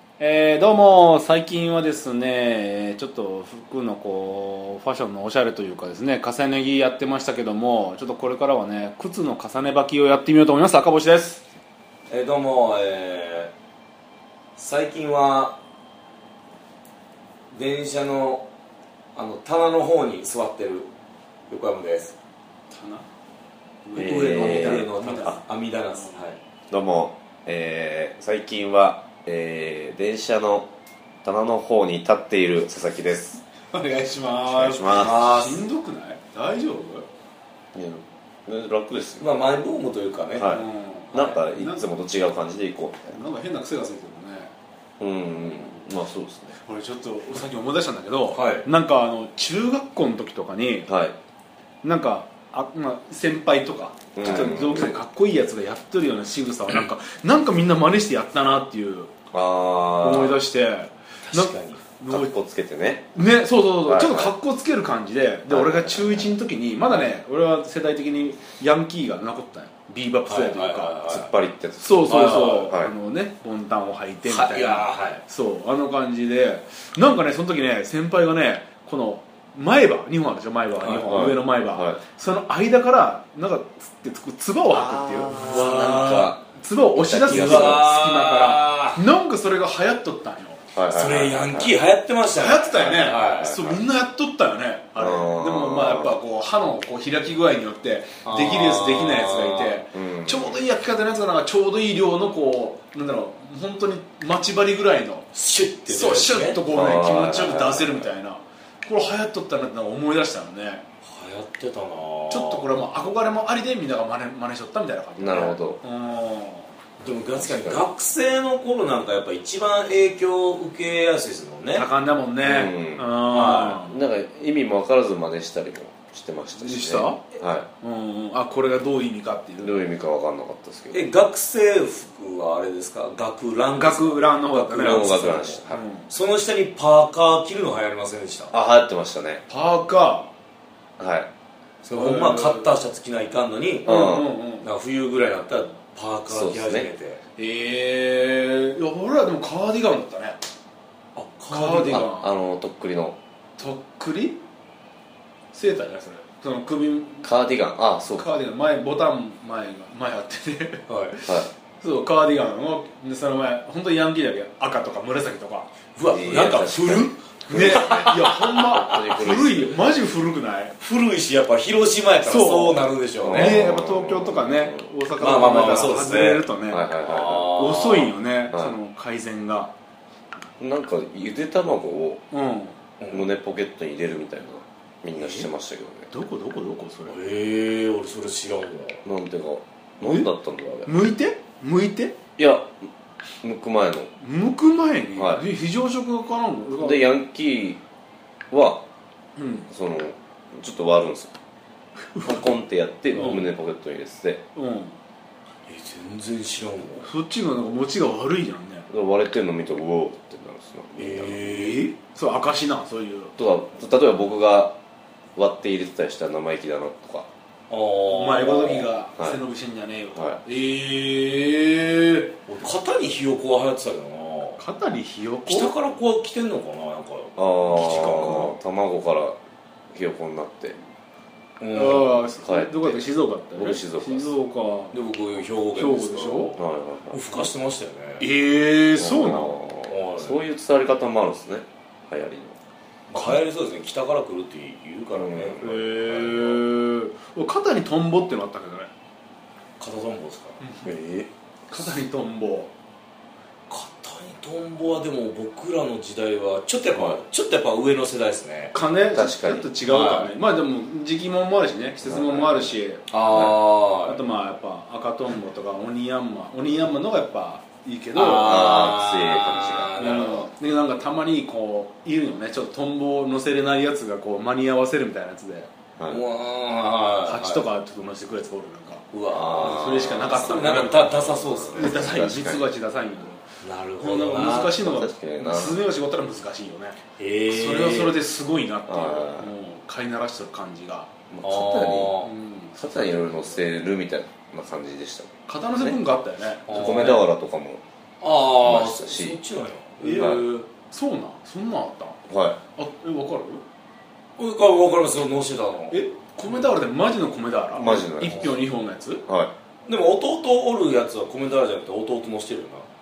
えーどうも最近はですねえーちょっと服のこうファッションのおしゃれというかですね重ね着やってましたけどもちょっとこれからはね靴の重ね履きをやってみようと思います赤星ですえーどうも、えー最近は電車のあの棚の方に座ってる横山ですえー上の棚です網棚ですはいどうも、えー最近は、えー電車の棚の方に立っている佐々木ですお願いしますお願いしましんどくない大丈夫、すいや楽ですよまあマイブームというかね、はうなんかいつもと違う感じで行こん、なんか変な癖がついてるねううんうんまあそうですね俺ちょっと俺最近思い出したんだけど、はいなんかあの中学校の時とかにはいなんかあ、まあ、先輩とかうんちょっと同級生でかっこいいやつがやっとるような仕草をなんかなんかみんな真似してやったなっていうああ思い出してな確かにカッコつけてねねそうそうそう、はいはいちょっと格好つける感じでではい俺が中1の時にまだね俺は世代的にヤンキーが残ったんよビーバップ世代というはいはいはいかはい突っ張りってやつそうそうそう、はいはいはいあのねボンタンを履いてみたいな、はいいやーはいそうあの感じでなんかねその時ね先輩がねこの前歯2本あるでしょ前歯い2本、はい上の前歯、はいその間からなんかつってつくつばを吐くっていうあーなんかつばを押し出すんですよう隙間わーからなんかそれが流行っとったんよはいはいそはいれヤンキー流行ってました流ね行ってたよね、はいそうみんなやっとったよねあれあでーもまあやっぱこう歯のこう開き具合によってできるやつできないやつがいて、うんちょうどいい焼き方のやつがなんかちょうどいい量のこうなんだろう本当に待ち針ぐらいのシュッてそうシュッとこうねあー気持ちよく出せるみたいなこれ流行っとったなってなんか思い出したのね流行ってたなぁちょっとこれもう憧れもありでみんなが真似真似しとったみたいな感じなるほどうでも確かに学生の頃なんかやっぱ一番影響を受けやすいですもんねん多感だもんねううんんなんか意味も分からず真似したりもしてましたし、ね、したはうんうんあこれがどういう意味かっていいうどういう意味か分かんなかったですけどえ学生服はあれですか学ランですか学裏の方だったね学音裏楽なんしうはんいその下にパーカー着るの流行りませんでしたあ流行ってましたねパーカはいそのほんまはカッターシャツ着ないかんのーにうなんうんうんうんか冬ぐらいになったらパーカー着始めそうて、ええいや俺らでもカーディガンだったねあカーディガああンのとっくりのとっくりセーターじゃないそれその首カーディガンあそうかカーディガン前ボタン前が前あってねはいはそうカーディガンをでその前本当にヤンキーだけど赤とか紫とかうわいやなんか古確ねいやほんま本当に古古いいよマジ古くない古いしやっぱ広島やからそうそうなるでしょうねねやっぱ東京とかね大阪とまあまあまあかそうかです外ねれるといねはいはあいーは遅いんよねはいその改善がいなんかゆで卵をうん胸ポケットに入れるみたいなみんなしてましたけどねどこどこどこそれええ俺それ知らんわなんてか何だったんだろうあれ向いて向いていやむく前の向く前に、はいで非常食が絡むでヤンキーはうんそのちょっと割るん ですよパコンってやってうん胸ポケットに入れててうんえ全然知らんわそっちのなんか持ちが悪いじゃんね割れてんの見てうおーってなるんですよええそう証なそういうとか例えば僕が割って入れてたりしたら生意気だなとかあおお前ごときがはい背伸びしてんじゃねえよ、はええ肩にひよこは流行ってたけどな肩にひよこ北からこう来てんのかななんかああ卵からひよこになってうんああ、はいどこだっけ静岡だったよね僕静岡です静岡で僕兵庫兵県庫でですかしょはいはいはいふかしてましたよねええそうなののはいそういう伝わり方もあるんですね流行りのまあ流行りそうですね北から来るって言うからねええ肩にトンボってのあったけどね肩トンボですかえ肩にトンボ肩にトンボはでも僕らの時代はちょっとやっぱ、はいちょっとやっぱ上の世代ですね金確かにちょっと違うからね、まあでも時期もんもあるしね季節もんもあるし、ああとまあやっぱ赤トンボとか鬼ヤンマ鬼ヤンマのがやっぱいいけどあうーん強い感じがなるほどでなんかたまにこういるよねちょっとトンボを乗せれないやつがこう間に合わせるみたいなやつでえはういわーはい蜂とかちょっと乗せてくるやつがおるなんかうわーそれしかなかったそねれなんかダダサそうですねダサいよ蜜確かに蜂ダサいよなるこのなんか難しいのが確かになスズメバチがおったら難しいよね、へーそれはそれですごいなっていう、あーもう飼いならしてる感じが、まあ肩にあーうん肩にいろいろ乗せるみたいな感じでしたね肩のせ文化あったよねあー米俵とかもちなんやええうんそうなんそんなんあったあはえわかるうんか分かりますよ脳してたのえ米俵でマジの米俵マジのや1票2票のやついはいでも弟おるやつはコメントあるじゃなくて弟のしてるよ